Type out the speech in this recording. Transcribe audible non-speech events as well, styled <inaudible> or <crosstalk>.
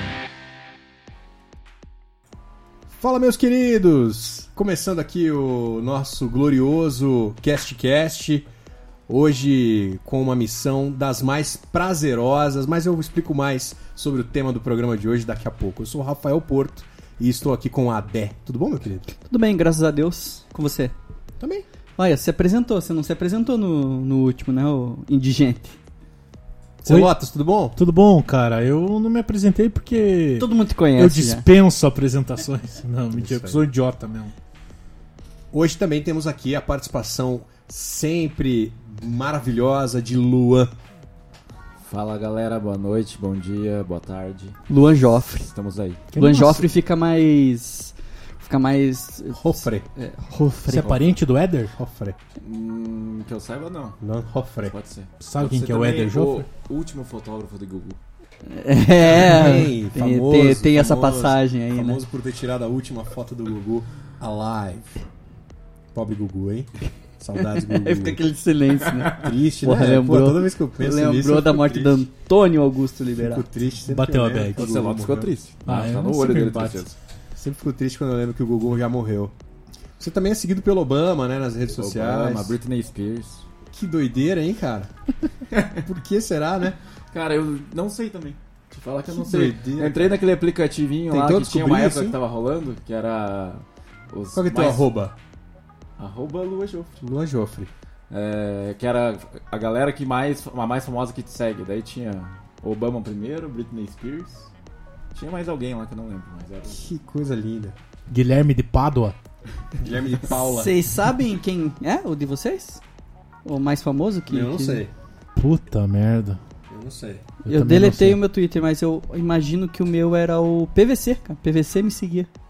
Fala, meus queridos! Começando aqui o nosso glorioso Cast Cast. Hoje com uma missão das mais prazerosas, mas eu explico mais sobre o tema do programa de hoje daqui a pouco. Eu sou o Rafael Porto e estou aqui com a Dé. Tudo bom, meu querido? Tudo bem, graças a Deus. Com você. Também. Olha, se apresentou, você não se apresentou no, no último, né, o indigente. Seu Oi. Lotus, tudo bom? Tudo bom, cara? Eu não me apresentei porque Todo mundo te eu conhece já. <laughs> dispenso apresentações. Não, mentira, assim, né? Isso aí. eu sou idiota mesmo. Hoje também temos aqui a participação sempre maravilhosa de Luan. Fala galera, boa noite, bom dia, boa tarde. Luan Joffre. Estamos aí. Luan Nossa, Joffre fica mais... Fica mais... Rofre. Você é parente do Éder? Rofre. Hum, que eu saiba, não. Não, Rofre. Pode ser. Sabe Pode quem ser que é o também Éder Joffre? O último fotógrafo do Google. É, Tem, tem, famoso, tem- tem essa famoso, passagem aí, né? Famoso por ter tirado a última foto do Gugu alive. Pobre Gugu, hein? Saudades do Aí fica Gugu. aquele silêncio, né? <laughs> Triste, Porra, né? lembrou- Pô, toda vez que eu penso Lembrou nisso, eu da fico morte triste. do Antônio Augusto Liberado. Fico triste. sempre Bateu eu a lembro bag. que o O Gugu Celoto ficou morreu. triste. Ah, tá eu no não olho sei dele, bem, bate. certeza. Sempre fico triste quando eu lembro que o Gugu já morreu. Você também é seguido pelo Obama, né? Nas redes sociais. Obama, Britney Spears. Que doideira, hein, cara? <laughs> Por que será, né? Cara, eu não sei também. Te falar que eu não Que sei. doideira. Entrei naquele aplicativinho lá Tentou que tinha uma descobrir, época assim? que tava rolando, que era. Os Qual que é teu mais- arroba? Arroba Lua Joffre. Luan Joffre. É, que era a galera que mais, a mais famosa que te segue. Daí tinha Obama primeiro, Britney Spears. Tinha mais alguém lá que eu não lembro, mas era. Que coisa linda. Guilherme de Pádua? Guilherme de Paula. Vocês sabem quem é o de vocês? O mais famoso que... Eu não que- sei. Puta merda. Eu não sei. Eu, também não deletei sei. o meu Twitter, mas eu imagino que o meu era o PVC, cara. PVC me seguia.